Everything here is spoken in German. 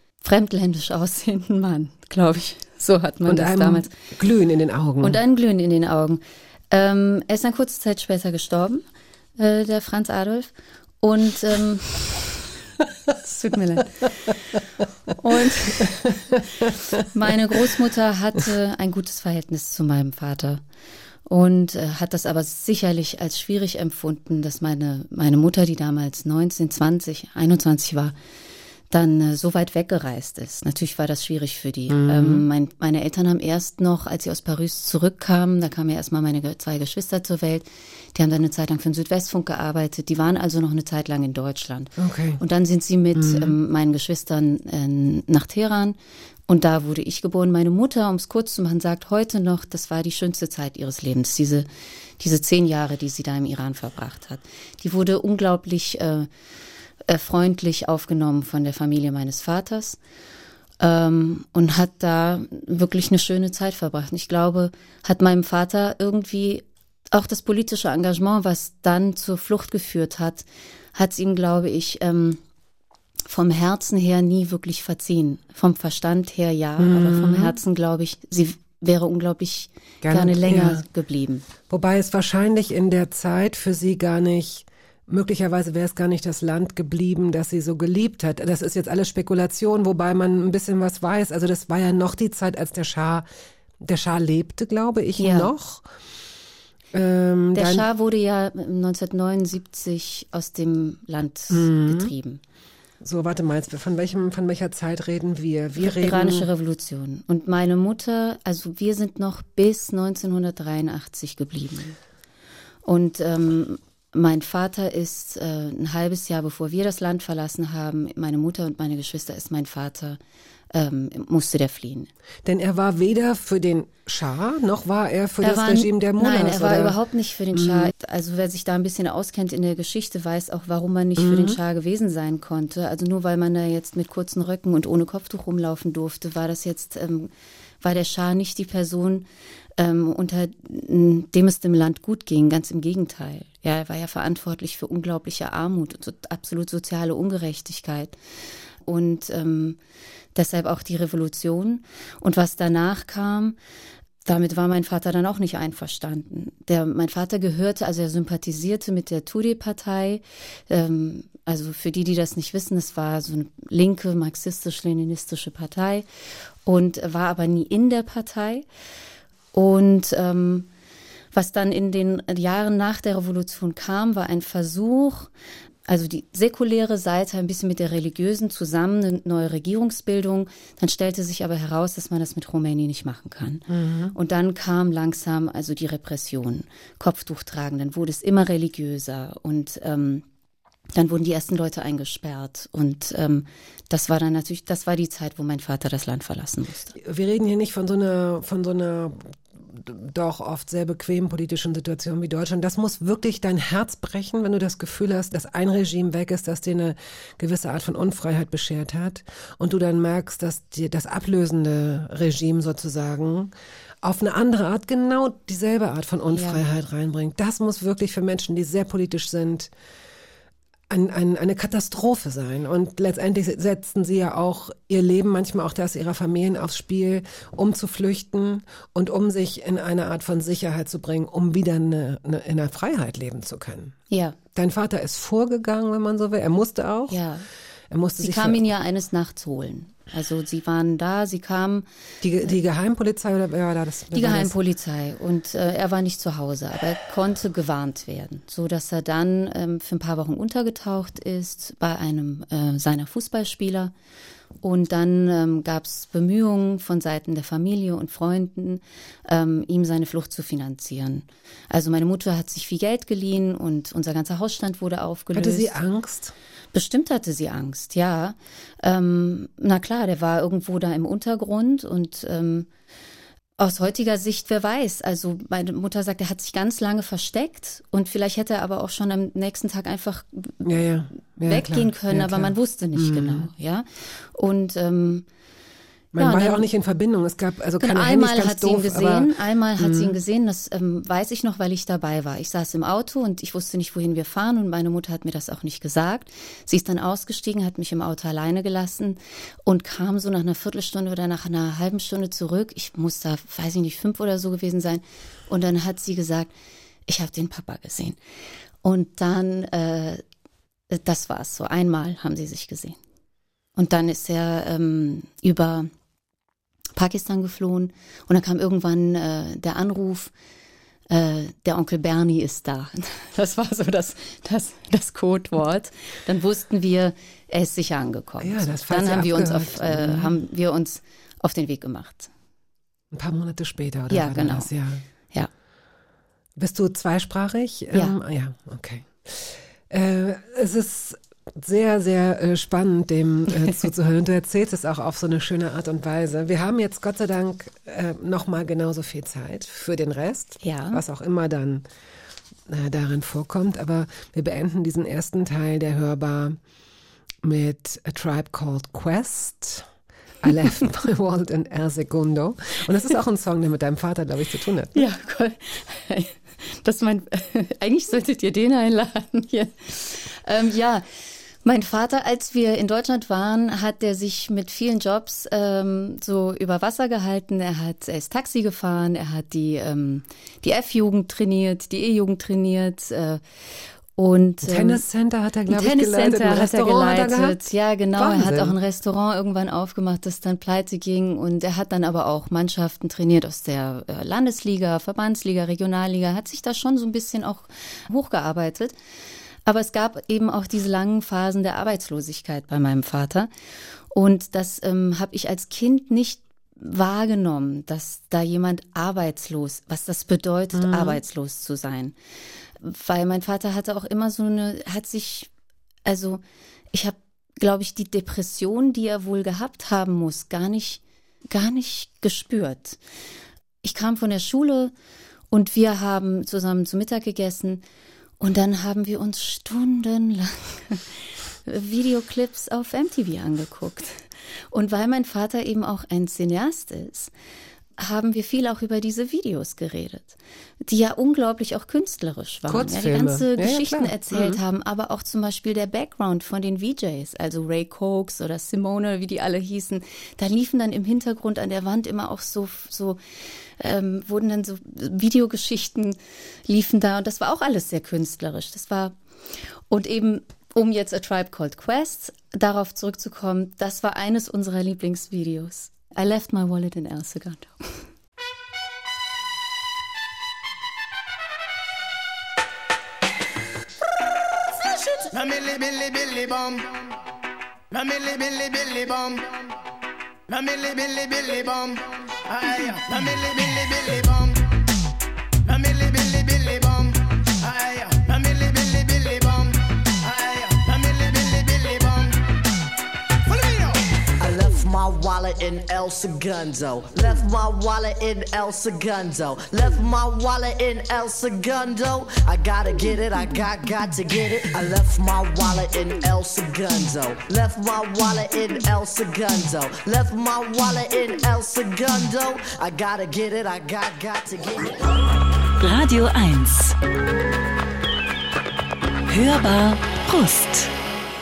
fremdländisch aussehenden Mann, glaube ich. So hat man Und das damals. Glühen in den Augen. Und ein Glühen in den Augen. Ähm, er ist dann kurze Zeit später gestorben, äh, der Franz Adolf. Und ähm, es tut mir leid. Und meine Großmutter hatte ein gutes Verhältnis zu meinem Vater und äh, hat das aber sicherlich als schwierig empfunden, dass meine, meine Mutter, die damals 19, 20, 21 war, dann äh, so weit weggereist ist. Natürlich war das schwierig für die. Ähm, mein, meine Eltern haben erst noch, als sie aus Paris zurückkamen, da kamen ja erstmal meine zwei Geschwister zur Welt, die haben dann eine Zeit lang für den Südwestfunk gearbeitet, die waren also noch eine Zeit lang in Deutschland. Okay. Und dann sind sie mit ähm, meinen Geschwistern äh, nach Teheran und da wurde ich geboren. Meine Mutter, um es kurz zu machen, sagt heute noch, das war die schönste Zeit ihres Lebens, diese, diese zehn Jahre, die sie da im Iran verbracht hat. Die wurde unglaublich äh, äh, freundlich aufgenommen von der Familie meines Vaters ähm, und hat da wirklich eine schöne Zeit verbracht. Und ich glaube, hat meinem Vater irgendwie auch das politische Engagement, was dann zur Flucht geführt hat, hat es ihm, glaube ich, ähm, vom Herzen her nie wirklich verziehen. Vom Verstand her ja, aber vom Herzen glaube ich, sie wäre unglaublich Gerne- gerne, länger ja. geblieben. Wobei es wahrscheinlich in der Zeit für sie gar nicht, möglicherweise wäre es gar nicht das Land geblieben, das sie so geliebt hat. Das ist jetzt alles Spekulation, wobei man ein bisschen was weiß. Also das war ja noch die Zeit, als der Schah, der Schah lebte, glaube ich, Ja. noch. Ähm, Der Schah wurde ja 1979 aus dem Land Mhm. getrieben. So, warte mal, jetzt, von welchem, von welcher Zeit reden wir? Wir reden. Iranische Revolution. Und meine Mutter, also wir sind noch bis 1983 geblieben. Und ähm, mein Vater ist äh, ein halbes Jahr bevor wir das Land verlassen haben, meine Mutter und meine Geschwister ist mein Vater, ähm, musste der fliehen. Denn er war weder für den Schah, noch war er für Er das war- Regime der Mullahs. Nein, er war oder? Mhm. überhaupt nicht für den Schah. Also wer sich da ein bisschen auskennt in der Geschichte, weiß auch, warum man nicht für Mhm. den Schah gewesen sein konnte. Also nur weil man da jetzt mit kurzen Röcken und ohne Kopftuch rumlaufen durfte, war das jetzt, ähm, war der Schah nicht die Person, ähm, unter dem es dem Land gut ging. Ganz im Gegenteil. Ja, er war ja verantwortlich für unglaubliche Armut und so, absolut soziale Ungerechtigkeit. Und ähm, deshalb auch die Revolution. Und was danach kam, damit war mein Vater dann auch nicht einverstanden. Der, mein Vater gehörte, also er sympathisierte mit der Tudeh-Partei. Ähm, also für die, die das nicht wissen, es war so eine linke, marxistisch-leninistische Partei und war aber nie in der Partei. Und ähm, was dann in den Jahren nach der Revolution kam, war ein Versuch, also die säkuläre Seite ein bisschen mit der religiösen zusammen, eine neue Regierungsbildung. Dann stellte sich aber heraus, dass man das mit Khomeini nicht machen kann. Und dann kam langsam also die Repression, Kopftuch tragen, dann wurde es immer religiöser und ähm, dann wurden die ersten Leute eingesperrt und ähm, das war dann natürlich, das war die Zeit, wo mein Vater das Land verlassen musste. Wir reden hier nicht von so einer, von so einer doch oft sehr bequemen politischen Situation wie Deutschland. Das muss wirklich dein Herz brechen, wenn du das Gefühl hast, dass ein Regime weg ist, das dir eine gewisse Art von Unfreiheit beschert hat und du dann merkst, dass dir das ablösende Regime sozusagen auf eine andere Art genau dieselbe Art von Unfreiheit reinbringt. Das muss wirklich für Menschen, die sehr politisch sind, ein, ein, eine Katastrophe sein. Und letztendlich setzen sie ja auch ihr Leben, manchmal auch das ihrer Familien aufs Spiel, um zu flüchten und um sich in eine Art von Sicherheit zu bringen, um wieder eine, eine, in der Freiheit leben zu können. Ja, Dein Vater ist vorgegangen, wenn man so will. Er musste auch. ja. Er musste Sie sich für- ihn ja eines Nachts holen. Also sie waren da, sie kamen, die, die Geheimpolizei oder wer war da das? die war das? Geheimpolizei und äh, er war nicht zu Hause, aber er konnte gewarnt werden, so dass er dann ähm, für ein paar Wochen untergetaucht ist bei einem äh, seiner Fußballspieler und dann ähm, gab es Bemühungen von Seiten der Familie und Freunden, ähm, ihm seine Flucht zu finanzieren. Also meine Mutter hat sich viel Geld geliehen und unser ganzer Hausstand wurde aufgelöst. Hatte sie Angst? Bestimmt hatte sie Angst, ja. Ähm, na klar, der war irgendwo da im Untergrund und ähm, Aus heutiger Sicht, wer weiß. Also meine Mutter sagt, er hat sich ganz lange versteckt und vielleicht hätte er aber auch schon am nächsten Tag einfach Ja, ja. ja weggehen klar. können, aber man wusste nicht genau, ja. Und ähm, Man ja, war ja auch nicht in Verbindung. Es gab also keine Handys, einmal hat sie ihn gesehen, aber einmal hat sie ihn gesehen, das ähm, weiß ich noch, weil ich dabei war. Ich saß im Auto und ich wusste nicht, wohin wir fahren und meine Mutter hat mir das auch nicht gesagt. Sie ist dann ausgestiegen, hat mich im Auto alleine gelassen und kam so nach einer Viertelstunde oder nach einer halben Stunde zurück. Ich muss da, weiß ich nicht, fünf oder so gewesen sein. Und dann hat sie gesagt, ich habe den Papa gesehen. Und dann, äh, das war's so. Einmal haben sie sich gesehen. Und dann ist er ähm, über Pakistan geflohen und dann kam irgendwann äh, der Anruf, äh, der Onkel Bernie ist da. Das war so das, das, das Codewort. Dann wussten wir, er ist sicher angekommen. Ja, das dann haben wir, uns auf, äh, Mhm. haben wir uns auf den Weg gemacht. ein paar Monate später, oder? Ja, war genau. Das, ja. Ja. Bist du zweisprachig? Ja. Ähm, ja, okay. Äh, es ist sehr, sehr äh, spannend, dem äh, zuzuhören. Du erzählst es auch auf so eine schöne Art und Weise. Wir haben jetzt Gott sei Dank äh, nochmal genauso viel Zeit für den Rest, Ja. was auch immer dann äh, darin vorkommt. Aber wir beenden diesen ersten Teil der Hörbar mit A Tribe Called Quest. I left my wallet in El Segundo. Und das ist auch ein Song, der mit deinem Vater, glaube ich, zu tun hat. Ja, cool. Das mein, eigentlich solltet ihr den einladen hier. Ähm, ja, mein Vater, als wir in Deutschland waren, hat er sich mit vielen Jobs ähm, so über Wasser gehalten. Er hat, er ist Taxi gefahren, er hat die, ähm, die F-Jugend trainiert, die E-Jugend trainiert. Äh, und ähm, Tennis Center hat er, ein glaube ich, geleitet. Center Ein hat er Restaurant hat geleitet. er ja, genau. Er hat Wahnsinn. auch ein Restaurant irgendwann aufgemacht, das dann pleite ging. Und er hat dann aber auch Mannschaften trainiert aus der äh, Landesliga, Verbandsliga, Regionalliga, hat sich da schon so ein bisschen auch hochgearbeitet. Aber es gab eben auch diese langen Phasen der Arbeitslosigkeit bei meinem Vater. Und das ähm, habe ich als Kind nicht wahrgenommen, dass da jemand arbeitslos, was das bedeutet, arbeitslos zu sein weil mein Vater hatte auch immer so eine, hat sich, also ich habe, glaube ich, die Depression, die er wohl gehabt haben muss, gar nicht, gar nicht gespürt. Ich kam von der Schule und wir haben zusammen zu Mittag gegessen und dann haben wir uns stundenlang Videoclips auf MTV angeguckt. Und weil mein Vater eben auch ein Cineast ist, haben wir viel auch über diese Videos geredet, die ja unglaublich auch künstlerisch waren. Ja, die Kurzfilme. ganze Ja, ja, Geschichten klar. erzählt Mhm. haben, aber auch zum Beispiel der Background von den VJs, also Ray Cokes oder Simone, wie die alle hießen. Da liefen dann im Hintergrund an der Wand immer auch so, so ähm, wurden dann so Videogeschichten liefen da und das war auch alles sehr künstlerisch. Das war und eben um jetzt A Tribe Called Quest darauf zurückzukommen, das war eines unserer Lieblingsvideos. I left my wallet in El Segundo. Na milli billy billy bum. Na milli billy billy bum. Na milli billy bum. I am Billy, Billy, milli. El Segundo. Left my wallet in El Segundo. Left my wallet in El Segundo. I gotta get it, I got got to get it. I left my wallet in El Segundo. Left my wallet in El Segundo. Left my wallet in El Segundo. I gotta get it, I got got to get it. Radio 1. Hörbar Brust.